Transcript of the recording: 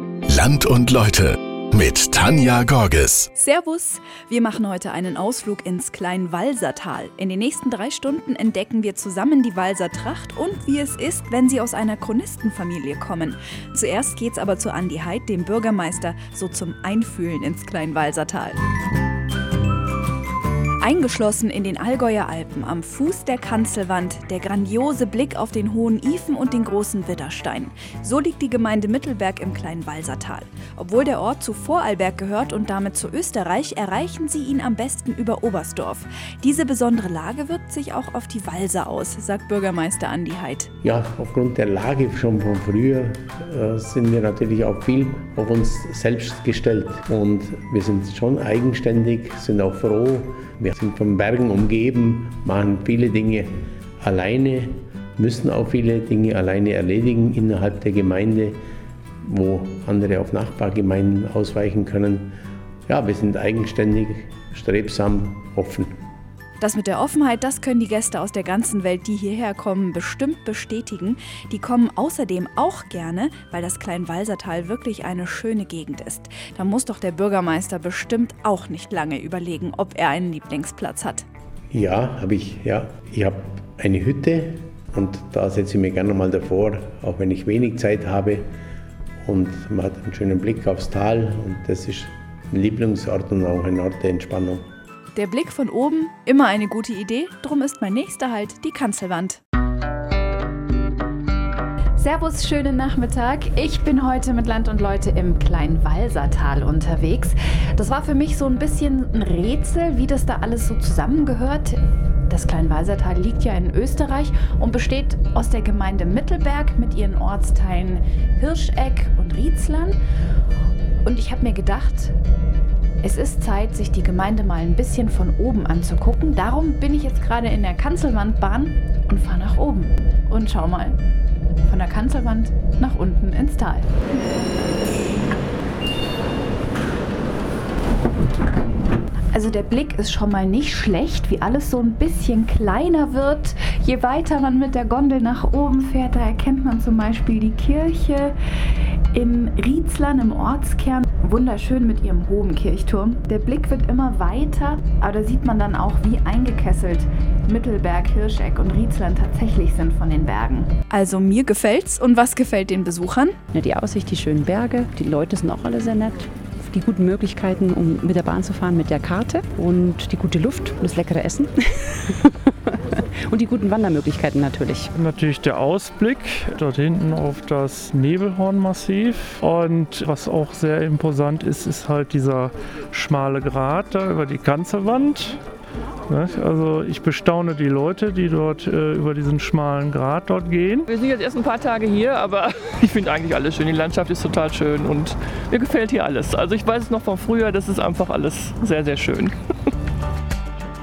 Land und Leute mit Tanja Gorges. Servus, wir machen heute einen Ausflug ins Kleinwalsertal. In den nächsten drei Stunden entdecken wir zusammen die Walser Tracht und wie es ist, wenn sie aus einer Chronistenfamilie kommen. Zuerst geht's aber zu Andi Heid, dem Bürgermeister, so zum Einfühlen ins Kleinwalsertal. Eingeschlossen in den Allgäuer Alpen am Fuß der Kanzelwand der grandiose Blick auf den hohen Ifen und den großen Widderstein. So liegt die Gemeinde Mittelberg im kleinen Walsertal. Obwohl der Ort zu Vorarlberg gehört und damit zu Österreich, erreichen sie ihn am besten über Oberstdorf. Diese besondere Lage wirkt sich auch auf die Walser aus, sagt Bürgermeister Andi Heid. Ja, aufgrund der Lage schon von früher äh, sind wir natürlich auch viel auf uns selbst gestellt. Und wir sind schon eigenständig, sind auch froh, wir sind von Bergen umgeben, machen viele Dinge alleine, müssen auch viele Dinge alleine erledigen innerhalb der Gemeinde, wo andere auf Nachbargemeinden ausweichen können. Ja, wir sind eigenständig, strebsam, offen. Das mit der Offenheit, das können die Gäste aus der ganzen Welt, die hierher kommen, bestimmt bestätigen. Die kommen außerdem auch gerne, weil das Kleinwalsertal wirklich eine schöne Gegend ist. Da muss doch der Bürgermeister bestimmt auch nicht lange überlegen, ob er einen Lieblingsplatz hat. Ja, habe ich. Ja, ich habe eine Hütte und da setze ich mich gerne mal davor, auch wenn ich wenig Zeit habe. Und man hat einen schönen Blick aufs Tal und das ist ein Lieblingsort und auch ein Ort der Entspannung. Der Blick von oben, immer eine gute Idee, drum ist mein nächster Halt die Kanzelwand. Servus, schönen Nachmittag. Ich bin heute mit Land und Leute im Kleinwalsertal unterwegs. Das war für mich so ein bisschen ein Rätsel, wie das da alles so zusammengehört. Das Kleinwalsertal liegt ja in Österreich und besteht aus der Gemeinde Mittelberg mit ihren Ortsteilen Hirscheck und Rietzlern. Und ich habe mir gedacht, es ist Zeit, sich die Gemeinde mal ein bisschen von oben anzugucken. Darum bin ich jetzt gerade in der Kanzelwandbahn und fahre nach oben. Und schau mal, von der Kanzelwand nach unten ins Tal. Also der Blick ist schon mal nicht schlecht, wie alles so ein bisschen kleiner wird. Je weiter man mit der Gondel nach oben fährt, da erkennt man zum Beispiel die Kirche in Rietzlern im Ortskern. Wunderschön mit ihrem hohen Kirchturm. Der Blick wird immer weiter, aber da sieht man dann auch, wie eingekesselt Mittelberg, Hirscheck und Rietzland tatsächlich sind von den Bergen. Also mir gefällt's. Und was gefällt den Besuchern? Ja, die Aussicht, die schönen Berge, die Leute sind auch alle sehr nett die guten Möglichkeiten, um mit der Bahn zu fahren, mit der Karte und die gute Luft und das leckere Essen. und die guten Wandermöglichkeiten natürlich. Natürlich der Ausblick dort hinten auf das Nebelhornmassiv. Und was auch sehr imposant ist, ist halt dieser schmale Grat da über die Kanzelwand. Also ich bestaune die Leute, die dort äh, über diesen schmalen Grat dort gehen. Wir sind jetzt erst ein paar Tage hier, aber ich finde eigentlich alles schön. Die Landschaft ist total schön und mir gefällt hier alles. Also ich weiß es noch von früher, das ist einfach alles sehr, sehr schön.